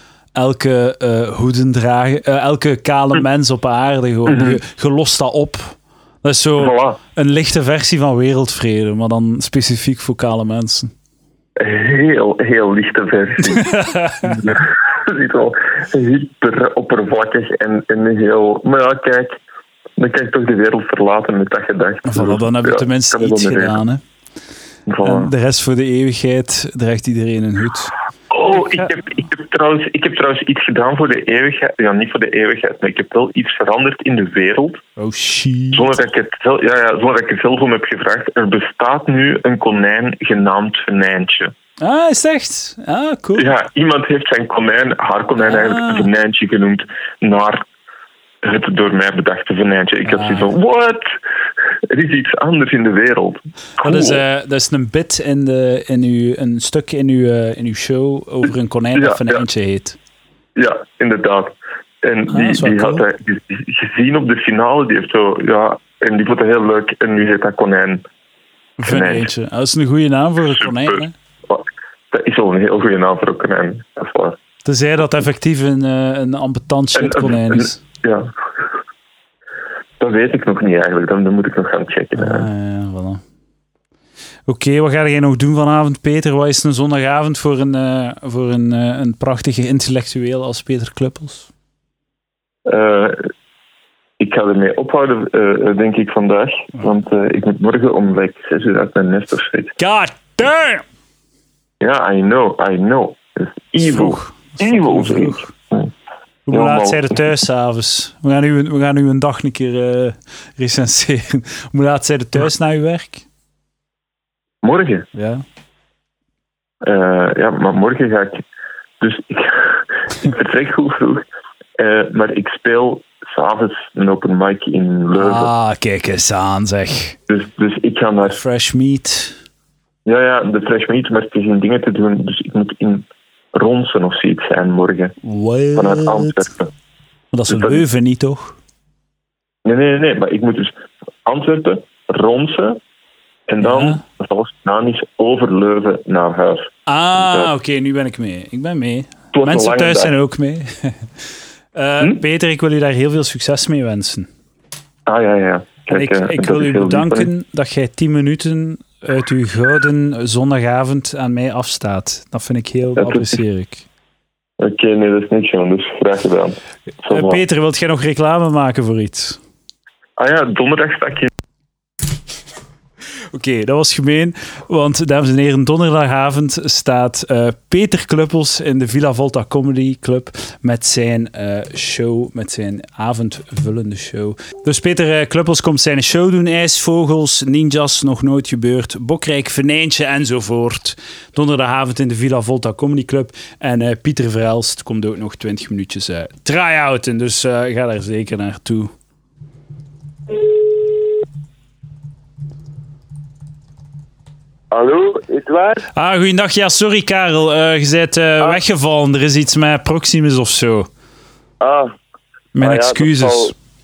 elke eh hoedendrager, eh, elke Hm. kale mens op aarde. Gewoon. Je, je lost dat op. Dat is zo Mhm. Voilà. een lichte versie van wereldvrede, maar dan specifiek voor kale mensen. heel, heel lichte versie. Het is wel hyper oppervlakkig en, en heel... Maar ja, kijk, dan kan je toch de wereld verlaten met dat gedacht. Voilà, dan heb je Ja, tenminste kan ik iets wel mee gedaan. Hè. leven. Voilà. En de rest voor de eeuwigheid draagt iedereen een hoed. Oh, ik heb, ik, heb trouwens, ik heb trouwens iets gedaan voor de eeuwigheid. Ja, niet voor de eeuwigheid, maar ik heb wel iets veranderd in de wereld. Oh, shit. Zonder dat ik het zelf, ja, ja, zonder dat ik het zelf om heb gevraagd. Er bestaat nu een konijn genaamd Venijntje. Ah, is het echt? Ah, cool. Ja, iemand heeft zijn konijn, haar konijn Ah. eigenlijk, venijntje genoemd. Naar het door mij bedachte venijntje. Ik Ah. had zoiets van, what? Er is iets anders in de wereld. Dat is, Cool. eh, dat is een bit in, de, in uw, een stuk in uw, eh, in uw show over een konijn dat Ja, een ja. eentje heet. Ja, inderdaad. En Ah, dat is die, wel die had cool. hij ge- ge- gezien op de finale. Die heeft zo, ja, en die vond het heel leuk. En nu heet dat konijn. Of een Konijn. eentje. Ah, Dat is een goede naam voor een konijn. Hè? Wat- Dat is wel een heel goede naam voor een konijn. Dat is waar. Tenzij dat effectief een, eh, een ambetant shitkonijn is. Ja. Dat weet ik nog niet eigenlijk. Dat, dat moet ik nog gaan checken. Ah, eigenlijk. ja, voilà. Oké, wat ga jij nog doen vanavond, Peter? Wat is een zondagavond voor een, eh, voor een, eh, een prachtige intellectueel als Peter Kluppels? Eh, ik ga ermee ophouden, eh, denk ik, vandaag. Want eh, ik moet morgen om like, 6 uur uit mijn nest of zoiets. God damn! Ja, I know, I know. Dat is evil. Vroeg. Evil, Vroeg. zeg ik. Hoe Ja, laat maar- zijn er thuis s'avonds? We, gaan u- we gaan u een dag een keer eh, recenseren. Hoe laat zijn er thuis na uw werk? Morgen. Ja. Eh, ja, maar morgen ga ik. Dus ik, ik vertrek goed vroeg. Eh, maar ik speel s'avonds een open mic in Leuven. Ah, kijk eens aan, zeg. Dus, dus ik ga naar. Fresh meat. Ja, ja, de fresh meet, maar het is geen dingen te doen. Dus ik moet in Ronsen of zoiets zijn morgen. What? Vanuit Antwerpen. Maar dat is Dus dat- Leuven niet, toch? Nee, nee, nee, nee, maar ik moet dus Antwerpen, Ronsen. En dan, volgens mij, is over Leuven naar huis. Ah, oké, Ja. nu ben ik mee. Ik ben mee. Het wordt Hm? Mensen een lange thuis dag. zijn ook mee. Eh, Peter, ik wil u daar heel veel succes mee wensen. Ah, ja, ja. En Kijk, ik, eh, ik dat wil is u heel lief van bedanken dat jij 10 minuten uit uw gouden zondagavond aan mij afstaat. Dat vind ik heel, dat Dat is- apprecieer ik. Oké, nee, dat is niks, jongen. Dus graag gedaan. Zo Eh, maar. Peter, wilt jij nog reclame maken voor iets? Ah ja, donderdag sta ik in dat was gemeen. Want, dames en heren, donderdagavond staat eh, Peter Kluppels in de Villa Volta Comedy Club met zijn eh, show, met zijn avondvullende show. Dus Peter eh, Kluppels komt zijn show doen. IJsvogels, Ninjas, Nog Nooit Gebeurd, Bokrijk, Venijntje enzovoort. Donderdagavond in de Villa Volta Comedy Club. En eh, Pieter Verhelst komt ook nog 20 minuutjes eh try-outen. Dus eh, ga daar zeker naartoe. Hallo, Edouard? Ah, goeiedag. Ja, sorry Karel. Eh, je bent eh, weggevallen. Er is iets met Proximus of zo. Ah, Mijn ah ja, Dat zal, excuses.